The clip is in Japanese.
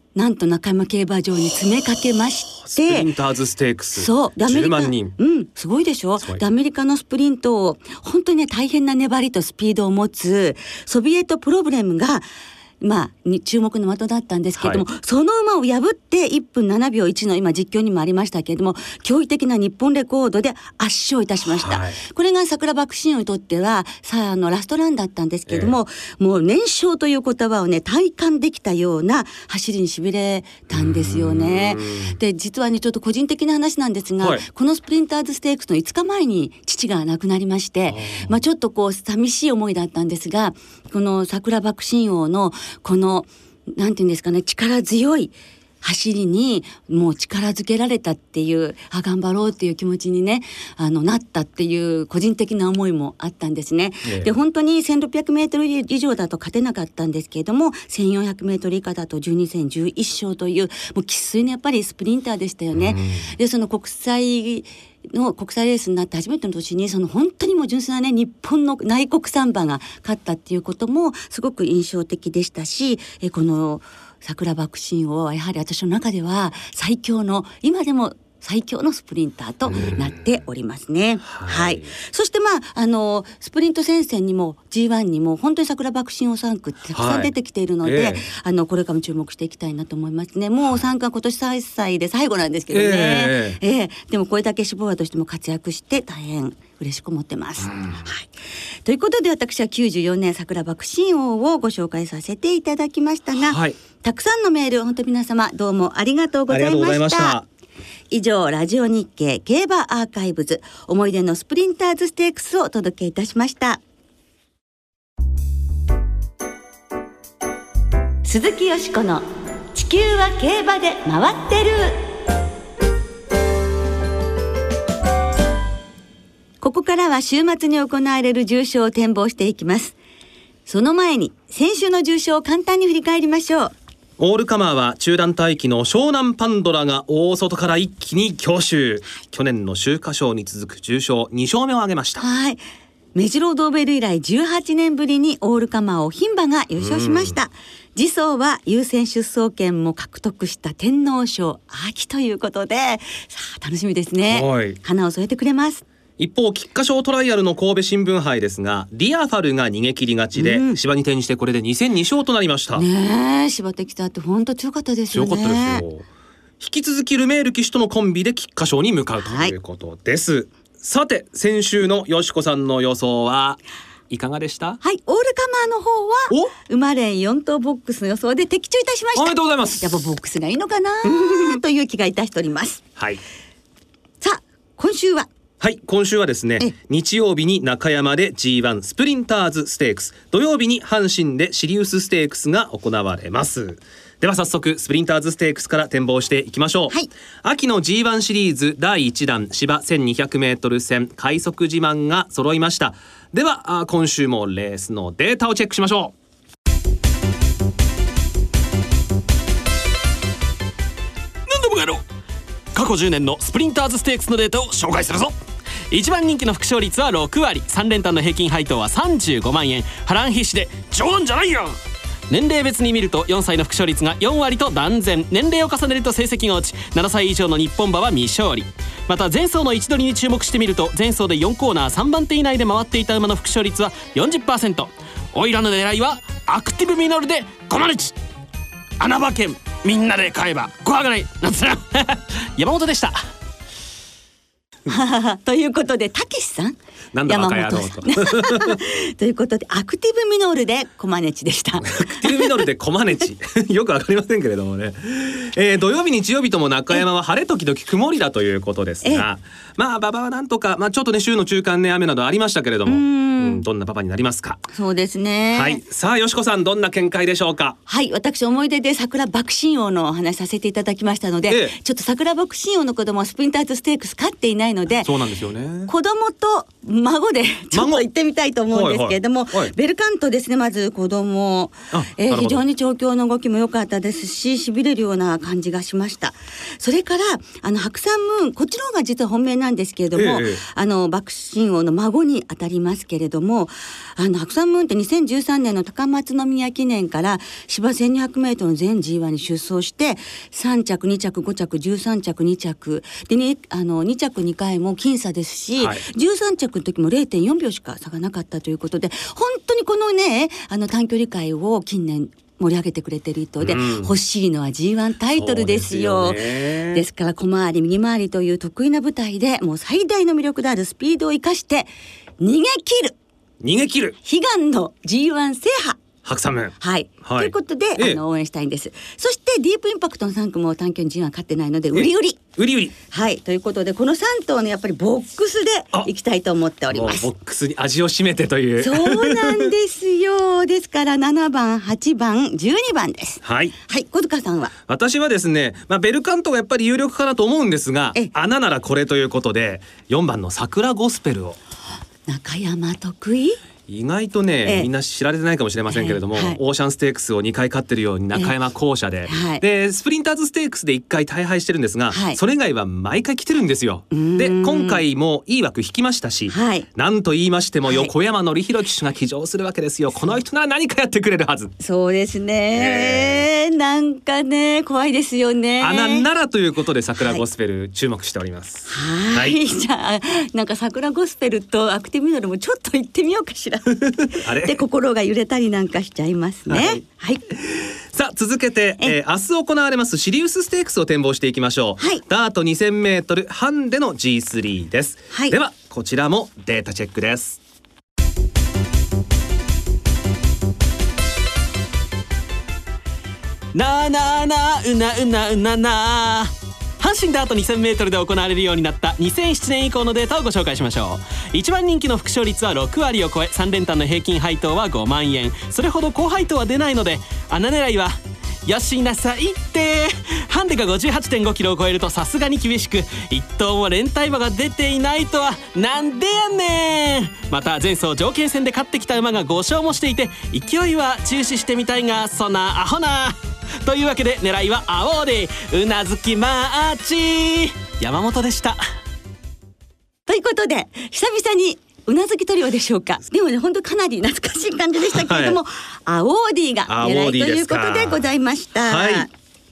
なんと中山競馬場に詰めかけましスプリてンターズステークス。そう。でアメリ10カ万人。うん。すごいでしょ？アメリカのスプリントを本当にね大変な粘りとスピードを持つソビエトプロブレムがまあ、に注目の的だったんですけれども、はその馬を破って1分7秒1の今実況にもありましたけれども驚異的な日本レコードで圧勝いたしました、はい。これが桜爆心王にとってはさああのラストランだったんですけれども、もう年少という言葉をね体感できたような走りにしびれたんですよね。で実はねちょっと個人的な話なんですが、はい。このスプリンターズステークスの5日前に父が亡くなりましてまあちょっとこう寂しい思いだったんですがこの桜爆心王のこのなんていうんですかね力強い走りにもう力づけられたっていうあ頑張ろうっていう気持ちにねあのなったっていう個人的な思いもあったんですね。ええで本当に 1600m 以上だと勝てなかったんですけれども 1400m 以下だと12戦11勝というもう生粋のやっぱりスプリンターでしたよね。でその国際の国際レースになって初めての年にその本当にもう純粋なね日本の内国サンバが勝ったっていうこともすごく印象的でしたしえこの桜爆心をやはり私の中では最強の今でも最強のスプリンターとなっておりますね。はいはい。そしてまああのスプリント戦線にも G1 にも本当に桜爆心王3区ってたくさん出てきているので、はいええあのこれからも注目していきたいなと思いますね。もう3区は今年3歳で最後なんですけどね。えええでもこれだけ脂肪馬としても活躍して大変嬉しく思ってます。はい。ということで私は94年桜爆心王をご紹介させていただきましたが、はいたくさんのメール本当皆様どうもありがとうございまし。た以上ラジオ日経競馬アーカイブズ思い出のスプリンターズステークスをお届けいたしました。鈴木よしこの地球は競馬で回ってる。ここからは週末に行われる重賞を展望していきます。その前に先週の重賞を簡単に振り返りましょう。オールカマーは中段待機の湘南パンドラが大外から一気に強襲去年の秋華賞に続く重賞2勝目を挙げましたはい。メジロードーベル以来18年ぶりにオールカマーを牝馬が優勝しました。次走は優先出走権も獲得した天皇賞秋ということで、さあ楽しみですねはい。花を添えてくれます。一方菊花賞トライアルの神戸新聞杯ですがリアファルが逃げ切り勝ちで、うん。芝に転じてこれで2戦2勝となりました、ねえ、柴敵さんって本当強かったですよね。強かったですよ。引き続きルメール騎手とのコンビで菊花賞に向かうとはいいうことです、さて先週のよしこさんの予想はいかがでした？はい、オールカマーの方はお？生まれ4頭ボックスの予想で的中いたしました。おめでとうございます。やっぱボックスがいいのかなという気がいたしております。はい。さあ、今週ははい今週はですねえ日曜日に中山で G1 スプリンターズステークス。土曜日に阪神でシリウスステークスが行われます。では早速スプリンターズステークスから展望していきましょう、はい。秋の G1 シリーズ第1弾芝 1200m 戦快速自慢が揃いました。ではあ今週もレースのデータをチェックしましょ何過去10年のスプリンターズステークスのデータを紹介するぞ。一番人気の副勝率は6割。3連単の平均配当は35万円。波乱必死で冗談じゃないよ。年齢別に見ると4歳の副勝率が4割と断然。年齢を重ねると成績が落ち7歳以上の日本馬は未勝利。また前走の位置取りに注目してみると前走で4コーナー3番手以内で回っていた馬の副勝率は40%オイラの狙いはアクティブミノルでコマネチ。穴場券みんなで買えば怖くないなんつな 山本でした。ということで、たけしさん。なんだバカ野郎山本さんということで、アクティブミノールでコマネチでした。うティルミノルでコマネチ。よくわかりませんけれどもね、えー土曜日日曜日とも中山は晴れ時々曇りだということですがまあ馬場はなんとかまあちょっとね週の中間ね雨などありましたけれどもうん。どんなパパになりますか？そうですね。はい。さあよしこさんどんな見解でしょうか？はい、私思い出で桜爆心王のお話させていただきましたので、ええ。ちょっと桜爆心王の子供はスプリンターズステークス勝っていないので、そうなんですよね。子供と孫で ちょっと孫？行ってみたいと思うんですけれども、はいはい。はい。ベルカントですねまず子供。えー非常に調教の動きも良かったですし痺れるような感じがしました。それからあの白山ムーンこっちの方が実は本命なんですけれども、ええあの爆心王の孫にあたりますけれどもあの白山ムーンって2013年の高松宮記念から芝 1200m の全 G1 に出走して3着2着5着13着2着。でねあの2着2回も僅差ですし、はい。13着の時も0.4秒しか差がなかったということで本当にこのねあの短距離界を近年盛り上げてくれてる人で、うん。欲しいのは G1 タイトルですよ。ですよね。ですから小回り右回りという得意な舞台でもう最大の魅力であるスピードを生かして逃げ切る。逃げ切る。悲願の G1 制覇白山。ムはい、はい。ということで、ええ。あの応援したいんです。そしてディープインパクトの3区も短距離 G1 勝ってないので売り売り売り売りはい。ということでこの3頭ねやっぱりボックスであ。いきたいと思っております。ボックスに味を占めてという。そうなんですよ。ですから7番8番12番です。はい。はい。小塚さんは？私はですね、まあ、ベルカントがやっぱり有力かなと思うんですがええ。穴ならこれということで4番の桜ゴスペルを。中山得意？意外とね、ええ。みんな知られてないかもしれませんけれども、はいはい。オーシャンステークスを2回勝ってるように中山校舎で、はい。でスプリンターズステークスで1回大敗してるんですが、はい。それ以外は毎回来てるんですよ。ん。で今回もいい枠引きましたし、はい。なんと言いましてもはい。横山典弘騎手が騎乗するわけですよ。この人なら何かやってくれるはず。そうですね、なんかね怖いですよね。穴ならということで桜ゴスペル注目しております。はい、はい。じゃあなんか桜ゴスペルとアクティブミノルもちょっと行ってみようかしら で心が揺れたりなんかしちゃいますね。はい。はい、さあ続けて、えー明日行われますシリウスステークスを展望していきましょう、はい。ダート 2000m ハンデの G3 です、はい。ではこちらもデータチェックです。なあなあなあうなうなうなな。あ阪神ダート 2000m で行われるようになった2007年以降のデータをご紹介しましょう。一番人気の副賞率は6割を超え3連単の平均配当は5万円。それほど高配当は出ないので穴狙いはよしなさいって。ハンデが58.5キロを超えるとさすがに厳しく一頭も連帯馬が出ていないとは。なんでやねん。また前走条件戦で勝ってきた馬が5勝もしていて勢いは注視してみたいがそんなアホな。というわけで狙いは青でうなずきマーチ。山本でした。ということで久々にうなずきトリオでしょうか？でもね本当かなり懐かしい感じでしたけれども、アオーディが狙いということでございました。はい。